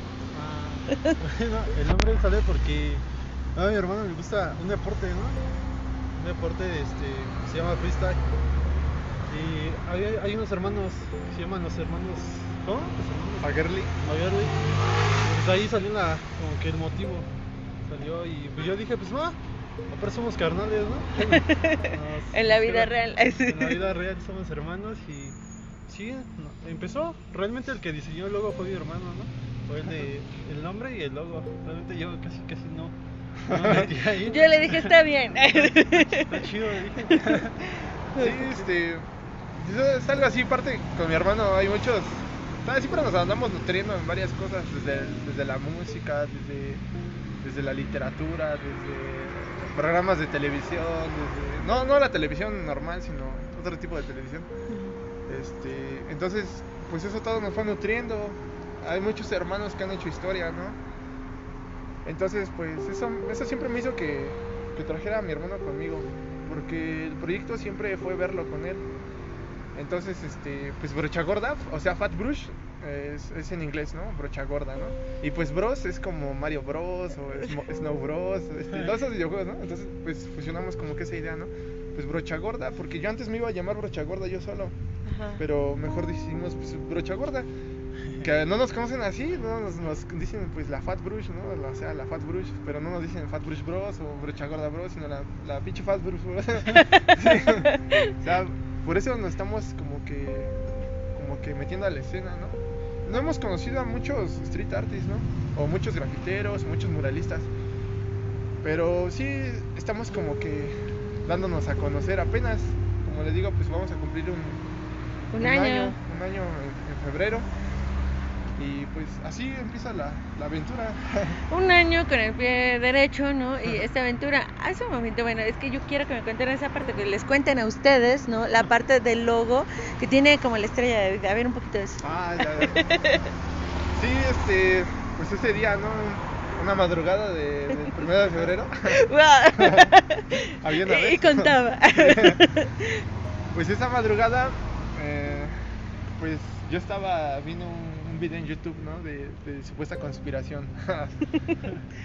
Bueno, el nombre sale porque a mi hermano le gusta un deporte, ¿no? Un deporte este, se llama freestyle. Y hay, hay unos hermanos que se llaman los hermanos. ¿Cómo? Los hermanos Fagerly. Pues ahí salió la, como que el motivo. Salió y pues yo dije, pues va, pero somos carnales, ¿no? Nos- En la vida queda- real. En la vida real somos hermanos y sí, no, empezó. Realmente el que diseñó el logo fue mi hermano, ¿no? El de el nombre y el logo. Realmente yo casi casi no, no me metí ahí. Yo le dije, está bien. Está chido, dije. Sí, este. Es algo así, parte con mi hermano hay muchos. ¿sabes? Siempre nos andamos nutriendo en varias cosas, desde, desde la música, desde, desde la literatura, desde programas de televisión, desde. No, no la televisión normal, sino otro tipo de televisión. Este, entonces, pues eso todo nos fue nutriendo. Hay muchos hermanos que han hecho historia, ¿no? Entonces, pues eso, eso siempre me hizo que, que trajera a mi hermano conmigo, porque el proyecto siempre fue verlo con él. Entonces, este, pues brocha gorda, o sea, Fat Brush es, es en inglés, ¿no? Brocha gorda, ¿no? Y pues Bros es como Mario Bros o Snow Bros, este, todos esos videojuegos, ¿no? Entonces, pues fusionamos como que esa idea, ¿no? Pues brocha gorda, porque yo antes me iba a llamar brocha gorda yo solo, Ajá. pero mejor decimos pues, brocha gorda. Que no nos conocen así, no nos, nos dicen pues la Fat Brush, ¿no? O sea, la Fat Brush, pero no nos dicen Fat Brush Bros o brocha gorda Bros, sino la, la pinche Fat Brush Bros. Sí. O sea, por eso nos estamos como que como que metiendo a la escena, ¿no? No hemos conocido a muchos street artists, ¿no? O muchos grafiteros, muchos muralistas. Pero sí estamos como que dándonos a conocer apenas. Como les digo, pues vamos a cumplir un, Un año. Un año en, en febrero. Y pues así empieza la, la aventura. Un año con el pie derecho, ¿no? Y esta aventura, hace un momento, bueno, es que yo quiero que me cuenten esa parte, que les cuenten a ustedes, ¿no? La parte del logo que tiene como la estrella de David. A ver un poquito de eso. Ah, ya, ya. Sí, este, pues ese día, ¿no? Una madrugada de, del primero de febrero. Había una vez. y contaba. Pues esa madrugada, eh, pues yo estaba viendo un, un video en YouTube, ¿no? De, de supuesta conspiración.